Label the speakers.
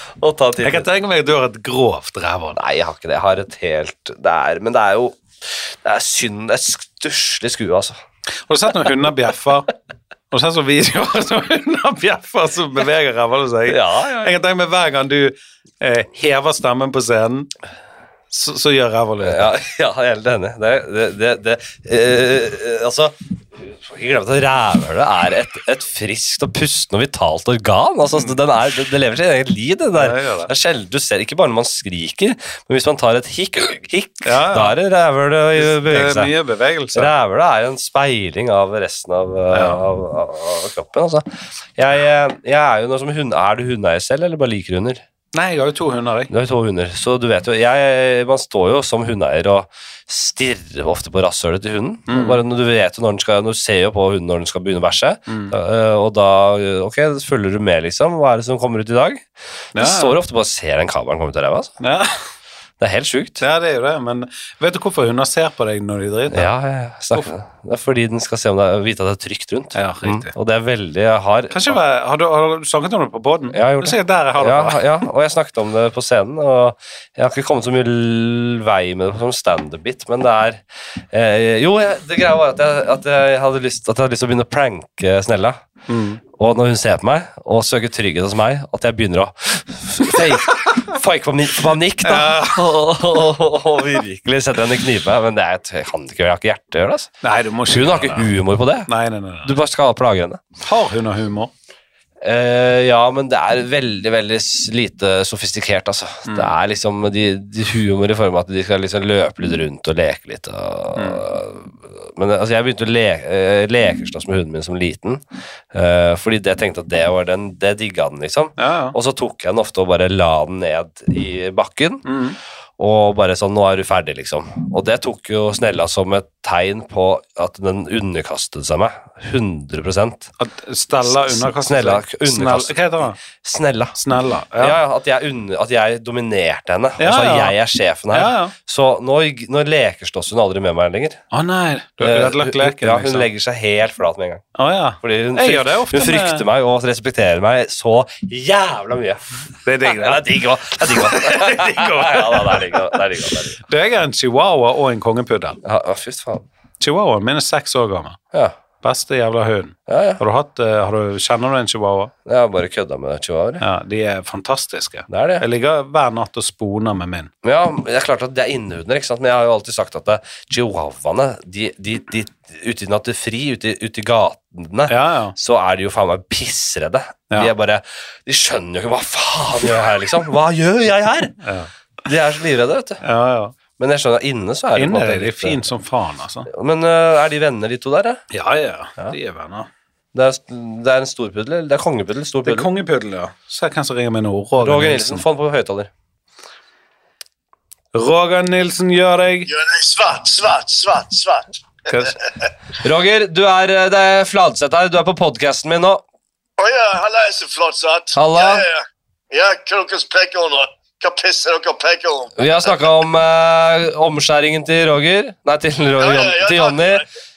Speaker 1: Å ta
Speaker 2: Jeg
Speaker 1: tiden
Speaker 2: kan tenke meg at du har et grovt rævhånd.
Speaker 1: Nei, jeg har ikke det. Jeg har et helt det er, Men det er jo Det er synd. Det er stusslig skue, altså.
Speaker 2: Har du sett noen hunder bjeffer? Har du sett sånne videoer som hunder bjeffer som beveger rævhåndet seg?
Speaker 1: Ja,
Speaker 2: Jeg kan tenke meg hver gang du eh, hever stemmen på scenen, så, så gjør rævhåndet det.
Speaker 1: Ja, ja jeg er helt enig. Det, det, det, det eh, eh, Altså ikke glem at rævhølet er et, et friskt og pustende og vitalt organ. Altså, den er, det, det lever sitt eget liv, det der.
Speaker 2: Ja, det gjør det.
Speaker 1: Det er sjelden du ser, ikke bare når man skriker, men hvis man tar et hikk, hikk
Speaker 2: Ja, ja.
Speaker 1: da er det rævhølet i
Speaker 2: Det er
Speaker 1: bevegelse.
Speaker 2: mye bevegelse.
Speaker 1: Rævhølet er jo en speiling av resten av, eh,
Speaker 2: Ja.
Speaker 1: av, av, av kroppen, altså. Jeg, eh, jeg er jo noe som hund... Er du hundeeier selv, eller bare liker hunder?
Speaker 2: Nei, jeg har jo to hunder, jeg.
Speaker 1: Du har jo to hunder, så du vet jo jeg, Man står jo som hundeeier og stirrer ofte på rasshølet til hunden.
Speaker 2: Mm.
Speaker 1: Bare når Du vet jo når den skal, når du ser jo på hunden når den skal begynne å bæsje,
Speaker 2: Mm.
Speaker 1: Eh, og da eh, ok, da følger du med, liksom. Hva er det som kommer ut i dag? Du
Speaker 2: Ja.
Speaker 1: står ofte bare og ser den kabelen komme ut av ræva. Altså.
Speaker 2: Ja,
Speaker 1: Det er helt sjukt.
Speaker 2: ja, det er jo det, men vet du hvorfor hunder ser på deg når de driter?
Speaker 1: Ja, ja, ja. Snakk- det er fordi den skal se om det er, vite at det er trygt rundt.
Speaker 2: Ja, riktig.
Speaker 1: Mm. Og det er veldig Jeg har
Speaker 2: Kanskje, være- har, du, har du snakket om det på båten?
Speaker 1: Ja, jeg har gjort
Speaker 2: det. er Sikkert der jeg har det
Speaker 1: ja,
Speaker 2: fra.
Speaker 1: ja, og jeg snakket om det på scenen, og jeg har ikke kommet så mye l- vei med det som standup-bit, men det er eh, Jo, jeg, det greia var at jeg, at, jeg hadde lyst, at jeg hadde lyst til å begynne å pranke Snella.
Speaker 2: Mm.
Speaker 1: Og når hun ser på meg og søker trygghet hos meg, at jeg begynner å fake fake panikk, panikk da. Og, og, og virkelig setter henne i knipe. Men det er, et- jeg kan ikke gjøre, jeg har ikke hjerte til å gjøre det. Altså.
Speaker 2: Nei, du må ikke
Speaker 1: Hun har
Speaker 2: gjøre
Speaker 1: ikke humor på det.
Speaker 2: Nei, nei, nei. nei.
Speaker 1: Du bare skal plage henne.
Speaker 2: Har hunder humor?
Speaker 1: Eh, ja, men det er veldig veldig s- lite sofistikert, altså. Det er liksom de, de humor i form av at de skal liksom løpe litt rundt og leke litt. Og, Men altså, jeg begynte å le, eh, lekeslåss med hunden min som liten, eh, fordi det jeg tenkte at det var den, det digga den, liksom.
Speaker 2: Ja, ja.
Speaker 1: Og så tok jeg den ofte og bare la den ned i bakken. Og bare sånn 'Nå er du ferdig', liksom. Og det tok jo Snella som et tegn på at den underkastet seg meg. 100
Speaker 2: At Stella
Speaker 1: S-
Speaker 2: underkastet
Speaker 1: Snella
Speaker 2: seg?
Speaker 1: underkastet.
Speaker 2: Snell- Hva heter han?
Speaker 1: Snella.
Speaker 2: Snella.
Speaker 1: Ja,
Speaker 2: Ja,
Speaker 1: at, jeg unn- at jeg dominerte henne.
Speaker 2: Ja,
Speaker 1: og sa
Speaker 2: ja.
Speaker 1: 'jeg er sjefen her'.
Speaker 2: ja. ja.
Speaker 1: Så nå, nå lekeslåss hun aldri med meg lenger.
Speaker 2: Å nei, du har ødelagt leken,
Speaker 1: ja, hun
Speaker 2: liksom.
Speaker 1: legger seg helt flat med en gang.
Speaker 2: Å ja.
Speaker 1: Fordi hun,
Speaker 2: Jeg gjør det ofte
Speaker 1: hun frykter
Speaker 2: med-
Speaker 1: meg og respekterer meg så jævla mye.
Speaker 2: Det er digg,
Speaker 1: Ja, det er digg òg. Det er digg også. ja, da, det er digg også, det er digg også, det er digg også.
Speaker 2: Du, jeg er en chihuahua og en kongepuddel.
Speaker 1: Ja, ja, fy faen.
Speaker 2: Chihuahuaen min er seks år gammel.
Speaker 1: Ja,
Speaker 2: Beste jævla hund.
Speaker 1: ja. ja.
Speaker 2: Har du hatt, eh, har du, Kjenner du en chihuahua?
Speaker 1: Jeg har bare kødda med chihuahuaer.
Speaker 2: Ja, de er fantastiske.
Speaker 1: Det er det.
Speaker 2: Jeg ligger hver natt og sponer med min.
Speaker 1: Men Ja, det er klart at det er innehunder, ikke sant? men jeg har jo alltid sagt at det- chihuahuaene de, de, de, Ute i nattefri, ute, i- ute i gatene,
Speaker 2: Ja, ja.
Speaker 1: så er de jo faen meg pissredde.
Speaker 2: Ja.
Speaker 1: De er bare De skjønner jo ikke hva faen gjør jeg her, liksom. Hva gjør jeg her?
Speaker 2: Ja.
Speaker 1: De er så livredde, vet du.
Speaker 2: ja, ja.
Speaker 1: Men jeg skjønner, inne så er det på en
Speaker 2: Inne
Speaker 1: måte
Speaker 2: er de
Speaker 1: litt- eh,
Speaker 2: fine som faen, altså.
Speaker 1: Men øh, er de venner, de to der? Ja?
Speaker 2: Ja, ja. De er venner.
Speaker 1: Det, er, det er en storpuddel? eller? Det er kongepuddel? Stor
Speaker 2: Det er
Speaker 1: puddel.
Speaker 2: kongepuddel, ja. Se hvem som ringer meg nå. Roger,
Speaker 1: Roger
Speaker 2: Nilsen.
Speaker 1: Nilsen, få den på høyttaler.
Speaker 2: Roger Nilsen gjør deg
Speaker 3: Gjør deg svart, svart, svart, svart.
Speaker 2: Hva-
Speaker 1: Roger, du er, øh, det er Fladseth her. Du er på podkasten min nå.
Speaker 3: Å ja, halla, så flott satt.
Speaker 1: Halla.
Speaker 3: Ja, ja, ja. ja, hva dere peker under? Hva pisser dere peker om?
Speaker 1: Vi har snakka om øh, omskjæringen til Roger. Nei, til, Roger,
Speaker 3: Ja, ja, ja,
Speaker 1: til Jonny.
Speaker 3: ja.